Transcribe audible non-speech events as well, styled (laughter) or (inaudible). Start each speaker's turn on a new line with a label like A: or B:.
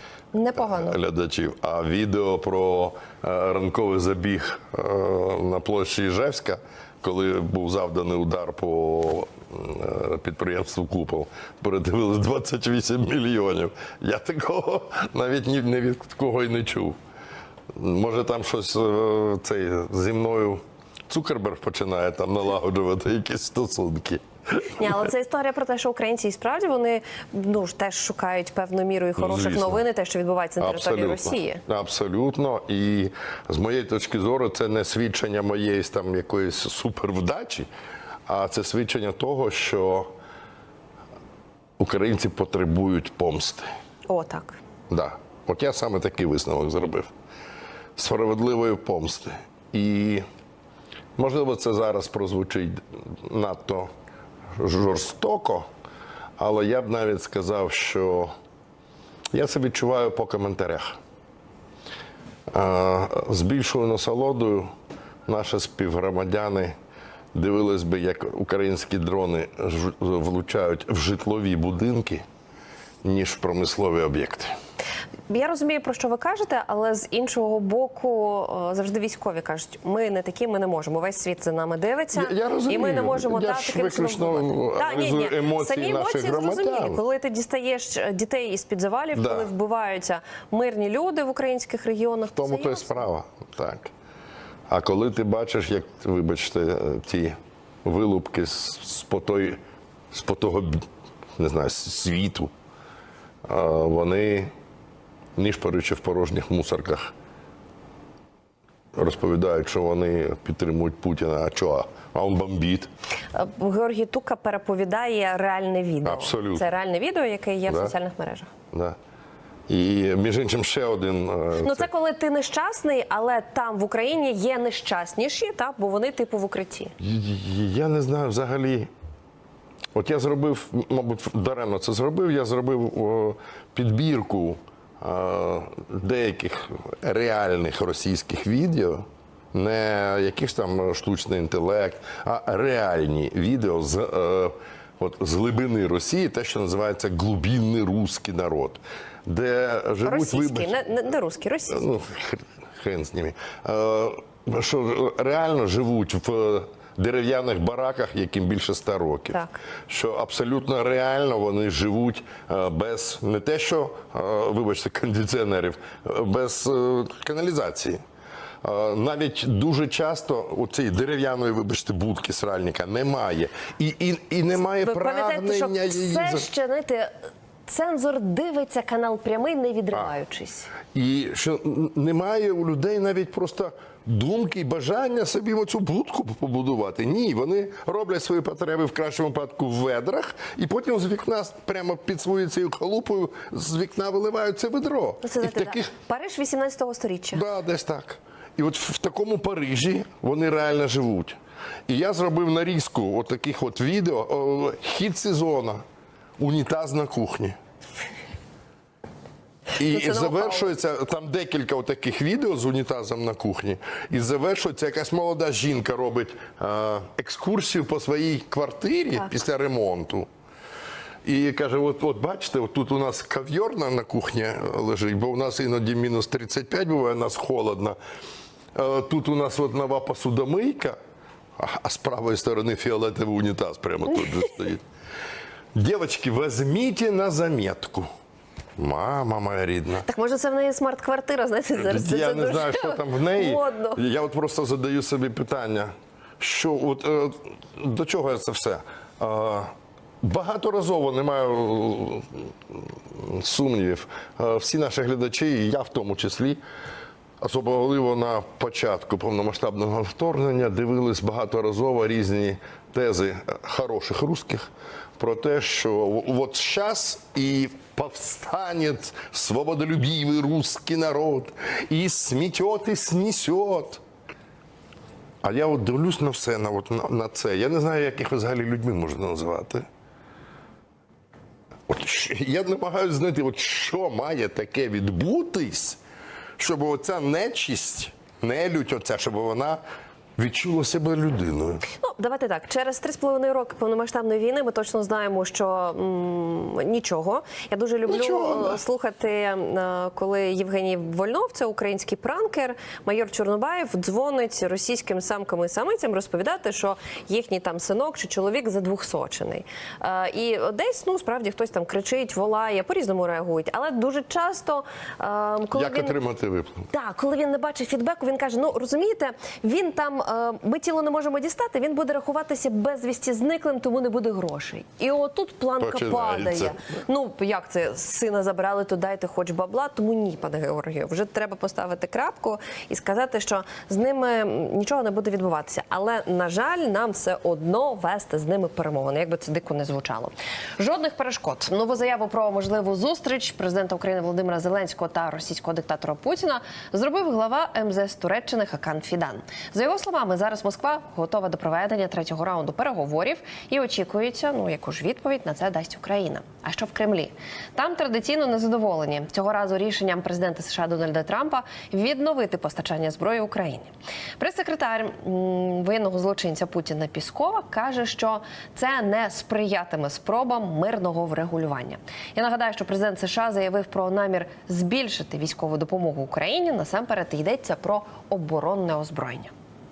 A: Непогано.
B: глядачів. А відео про е, ранковий забіг е, на площі Іжевська, коли був завданий удар по е, підприємству Купол, передивились 28 мільйонів. Я такого навіть ні, ні від кого й не чув. Може, там щось е, цей зі мною Цукерберг починає там налагоджувати якісь стосунки.
A: Ні, але це історія про те, що українці і справді вони ну ж теж шукають певною мірою хороших
B: звісно.
A: новин, і те, що відбувається на території Росії.
B: Абсолютно. І з моєї точки зору, це не свідчення моєї там якоїсь супервдачі, а це свідчення того, що українці потребують помсти.
A: О, так.
B: Да. От я саме такий висновок зробив. Справедливої помсти. І можливо, це зараз прозвучить надто жорстоко, але я б навіть сказав, що я це відчуваю по коментарях. З більшою насолодою наші співгромадяни дивились би, як українські дрони влучають в житлові будинки, ніж в промислові об'єкти.
A: Я розумію, про що ви кажете, але з іншого боку, е, завжди військові кажуть, ми не такі, ми не можемо. Весь світ за нами дивиться,
B: Я- я розумію.
A: і ми не можемо
B: Я
A: да,
B: ж
A: таким
B: виключно
A: вбивати. Та, ні, ні.
B: емоції
A: Самі
B: наших
A: емоції
B: громадян.
A: зрозумілі. Коли ти дістаєш е, дітей із під завалів,
B: Да.
A: коли вбиваються мирні люди в українських регіонах,
B: В тому то й справа. Так. А коли ти бачиш, як, вибачте, е, ті вилупки з, з, по той, з по того, не знаю, світу, вони нишпорючи в порожніх мусорках, розповідають, що вони підтримують Путіна, а чого? А він бомбить.
A: Е, Георгій Тука переповідає реальне відео.
B: Абсолютно.
A: Це реальне відео, яке є в соціальних мережах.
B: Да. І між іншим ще один. е,
A: Ну
B: це-
A: це коли ти нещасний, але там в Україні є нещасніші, та бо вони типу в укритті.
B: Я не знаю взагалі. От я зробив, мабуть, даремно це зробив. Я зробив о, підбірку деяких реальних російських відео, не якийсь там штучний інтелект, а реальні відео з, е, от, з глибини Росії, те, що називається глубинний русський народ, де живуть
A: не, не, не русський, російський.
B: ну, хрен з ними. Е, що реально живуть в дерев'яних бараках, яким більше 100 років.
A: Так.
B: Що абсолютно реально вони живуть е, без не те, що, е, вибачте, (laughs) кондиціонерів, е, без каналізації. Навіть дуже часто у цієї дерев'яної, вибачте, будки сральника немає. І, і, і немає
A: Ви пам'ятаєте, що
B: прагнення її.
A: все ще знаєте, цензор дивиться канал прямий, не відриваючись.
B: І що немає у людей навіть просто думки і бажання собі оцю будку побудувати. Ні, вони роблять свої потреби в кращому випадку в ведрах, і потім з вікна прямо під своєю цією халупою з вікна виливають це ведро.
A: Ну, це
B: і в таких
A: да. Париж 18 сторіччя.
B: Да, десь так. І от в такому Парижі вони реально живуть. І я зробив нарізку от таких от відео. о, Хід сезону. Унітаз на кухні. І
A: це
B: завершується там декілька таких відео з унітазом на кухні. І завершується якась молода жінка робить е, екскурсію по своїй квартирі
A: Так.
B: після ремонту. І каже: от, от бачите, от тут у нас кав'йор на, на кухні лежить, бо у нас іноді мінус 35 буває, у нас холодно. Е, Тут у нас от нова посудомийка, а, а з правої сторони фіолетовий унітаз прямо тут же стоїть. (laughs) Девочки, возьмите на заметку. Мама моя рідна.
A: Так може це в неї смарт-квартира, знаєте, зараз це,
B: Я не
A: дуже
B: знаю, що там в неї.
A: модно.
B: Я от просто задаю собі питання, що от, е, до чого це все? Е, Багаторазово не маю е, сумнівів. Е, Всі наші глядачі, і я в тому числі, особливо на початку повномасштабного вторгнення, дивились багаторазово різні тези хороших русських про те, що от зараз і повстанет свободолюбивий русский народ, і сметет, і снесет. А я от дивлюсь на все, на, на, це. Я не знаю, як взагалі людьми можна називати. От, я намагаюся знайти, от що має таке відбутись, щоб оця нечість, нелюдь оця, щоб вона відчула себе людиною.
A: Давайте так. Через три з половиною роки повномасштабної війни ми точно знаємо, що м, нічого. Я дуже люблю
B: Нічого,
A: е, слухати, е, коли Євгеній Вольнов, це український пранкер, майор Чорнобаєв, дзвонить російським самкам і самицям розповідати, що їхній там синок чи чоловік задвухсочений. Е, І десь ну справді хтось там кричить, волає, по-різному реагують. Але дуже часто, е, коли
B: як
A: він
B: отримати виплату?
A: так, коли він не бачить фідбеку, він каже: ну розумієте, він там ми тіло не можемо дістати, він буде рахуватися безвісті зниклим, тому не буде грошей. І отут планка
B: Починається.
A: падає. Ну як це сина забрали, то дайте хоч бабла. Тому ні, пане Георгію, вже треба поставити крапку і сказати, що з ними нічого не буде відбуватися. Але на жаль, нам все одно вести з ними перемовини, як би це дико не звучало. Жодних перешкод. Нову заяву про можливу зустріч президента України Володимира Зеленського та російського диктатора Путіна зробив глава МЗС Туреччини Хакан Фідан. За його словами, зараз Москва готова до проведення третього раунду переговорів і очікується, ну яку ж відповідь на це дасть Україна. А що в Кремлі? Там традиційно незадоволені цього разу рішенням президента США Дональда Трампа відновити постачання зброї Україні. Прес-секретар воєнного злочинця Путіна Піскова каже, що це не сприятиме спробам мирного врегулювання. Я нагадаю, що президент США заявив про намір збільшити військову допомогу Україні. Насамперед йдеться про оборонне озброєння.